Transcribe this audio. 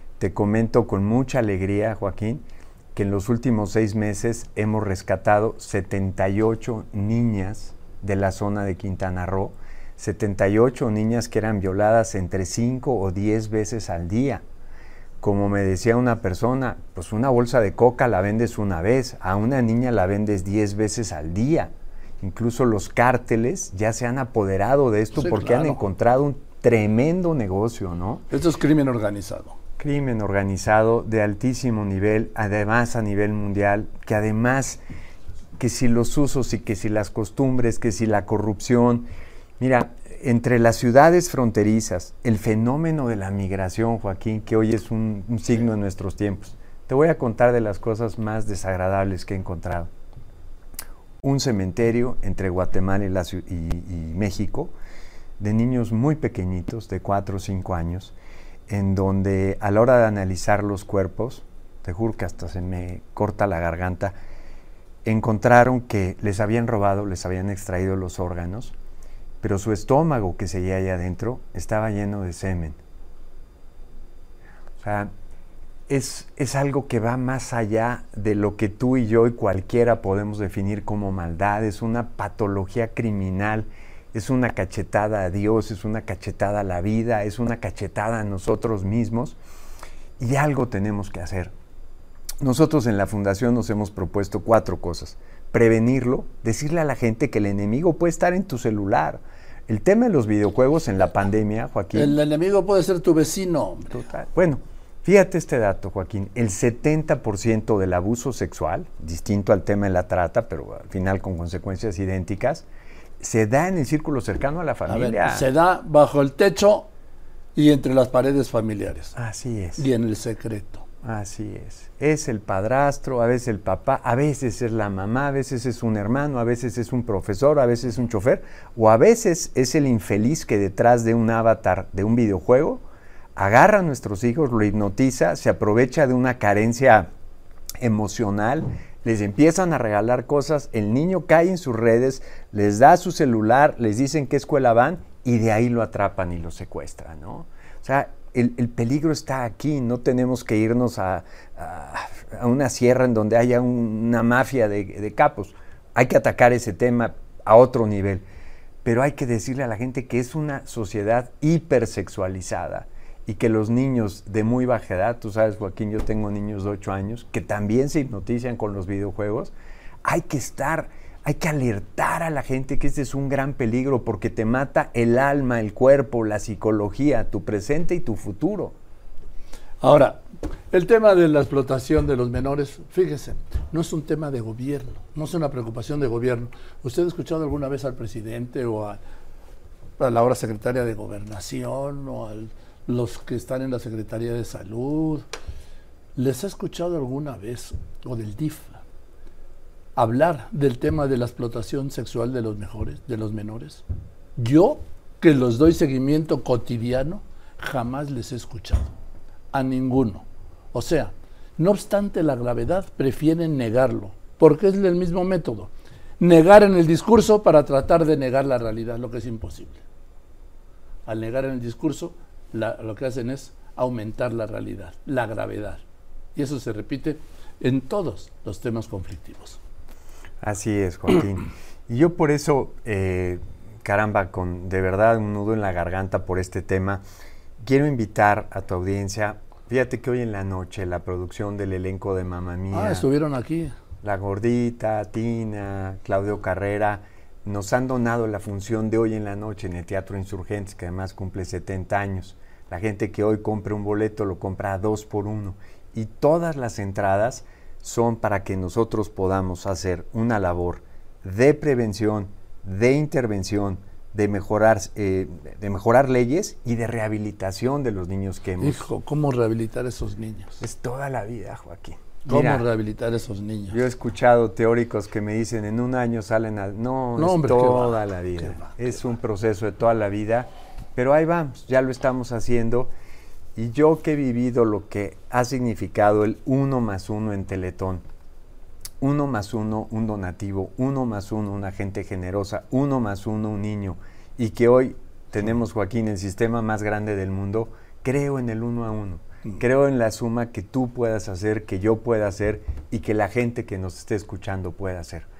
Te comento con mucha alegría, Joaquín, que en los últimos seis meses hemos rescatado 78 niñas de la zona de Quintana Roo 78 niñas que eran violadas entre 5 o 10 veces al día. Como me decía una persona, pues una bolsa de coca la vendes una vez, a una niña la vendes 10 veces al día. Incluso los cárteles ya se han apoderado de esto porque han encontrado un tremendo negocio, ¿no? Esto es crimen organizado. Crimen organizado de altísimo nivel, además a nivel mundial, que además que si los usos y que si las costumbres, que si la corrupción, Mira, entre las ciudades fronterizas, el fenómeno de la migración, Joaquín, que hoy es un, signo de nuestros tiempos, te voy a contar de las cosas más desagradables que he encontrado. Un cementerio entre Guatemala y, y México, de niños muy pequeñitos, de 4 o 5 años, en donde a la hora de analizar los cuerpos, te juro que hasta se me corta la garganta, encontraron que les habían robado, les habían extraído los órganos, pero su estómago que seguía ahí adentro estaba lleno de semen. O sea, es, es, algo que va más allá de lo que tú y yo y cualquiera podemos definir como maldad, es una patología criminal, es una cachetada a Dios, es una cachetada a la vida, es una cachetada a nosotros mismos y algo tenemos que hacer. Nosotros en la fundación nos hemos propuesto cuatro cosas. Prevenirlo, decirle a la gente que el enemigo puede estar en tu celular. El tema de los videojuegos en la pandemia, Joaquín. El enemigo puede ser tu vecino. Total. Bueno, fíjate este dato, Joaquín. El 70% del abuso sexual, distinto al tema de la trata, pero al final con consecuencias idénticas, se da en el círculo cercano a la familia. A ver, se da bajo el techo y entre las paredes familiares. Así es. Y en el secreto. Así es. Es el padrastro, a veces el papá, a veces es la mamá, a veces es un hermano, a veces es un profesor, a veces es un chofer, o a veces es el infeliz que detrás de un avatar de un videojuego agarra a nuestros hijos, lo hipnotiza, se aprovecha de una carencia emocional, les empiezan a regalar cosas, el niño cae en sus redes, les da su celular, les dicen qué escuela van y de ahí lo atrapan y lo secuestran, ¿no? O sea, el, peligro está aquí, no tenemos que irnos a, una sierra en donde haya una mafia de, capos. Hay que atacar ese tema a otro nivel, pero hay que decirle a la gente que es una sociedad hipersexualizada y que los niños de muy baja edad, tú sabes Joaquín, yo tengo niños de 8 años que también se hipnotizan con los videojuegos, hay que estar hay que alertar a la gente que este es un gran peligro porque te mata el alma, el cuerpo, la psicología, tu presente y tu futuro. Ahora, el tema de la explotación de los menores, fíjese, no es un tema de gobierno, no es una preocupación de gobierno. ¿Usted ha escuchado alguna vez al presidente o a, la ahora secretaria de gobernación o a los que están en la Secretaría de Salud? ¿Les ha escuchado alguna vez, o del DIF, hablar del tema de la explotación sexual de los mejores, de los menores? Yo, que los doy seguimiento cotidiano, jamás les he escuchado. A ninguno. O sea, no obstante la gravedad, prefieren negarlo, porque es el mismo método. Negar en el discurso para tratar de negar la realidad, lo que es imposible. Al negar en el discurso, lo que hacen es aumentar la realidad, la gravedad. Y eso se repite en todos los temas conflictivos. Así es, Joaquín. y yo por eso, eh, caramba, con de verdad un nudo en la garganta por este tema, quiero invitar a tu audiencia. Fíjate que hoy en la noche la producción del elenco de Mamá Mía. Ah, estuvieron aquí. La Gordita, Tina, Claudio Carrera, nos han donado la función de hoy en la noche en el Teatro Insurgentes, que además cumple 70 años. La gente que hoy compra un boleto lo compra a dos por uno. Y todas las entradas son para que nosotros podamos hacer una labor de prevención, de intervención, de mejorar, eh, de mejorar leyes y de rehabilitación de los niños que hemos. Hijo, ¿cómo rehabilitar a esos niños? Es toda la vida, Joaquín. ¿Cómo rehabilitar a esos niños? Yo he escuchado teóricos que me dicen en un año salen al. No, es toda la vida. es un proceso de toda la vida. Pero ahí vamos, ya lo estamos haciendo. Y yo que he vivido lo que ha significado el uno más uno en Teletón, uno más uno un donativo, uno más uno una gente generosa, uno más uno un niño, y que hoy tenemos, Joaquín, el sistema más grande del mundo, creo en el uno a uno. Mm. Creo en la suma que tú puedas hacer, que yo pueda hacer y que la gente que nos esté escuchando pueda hacer.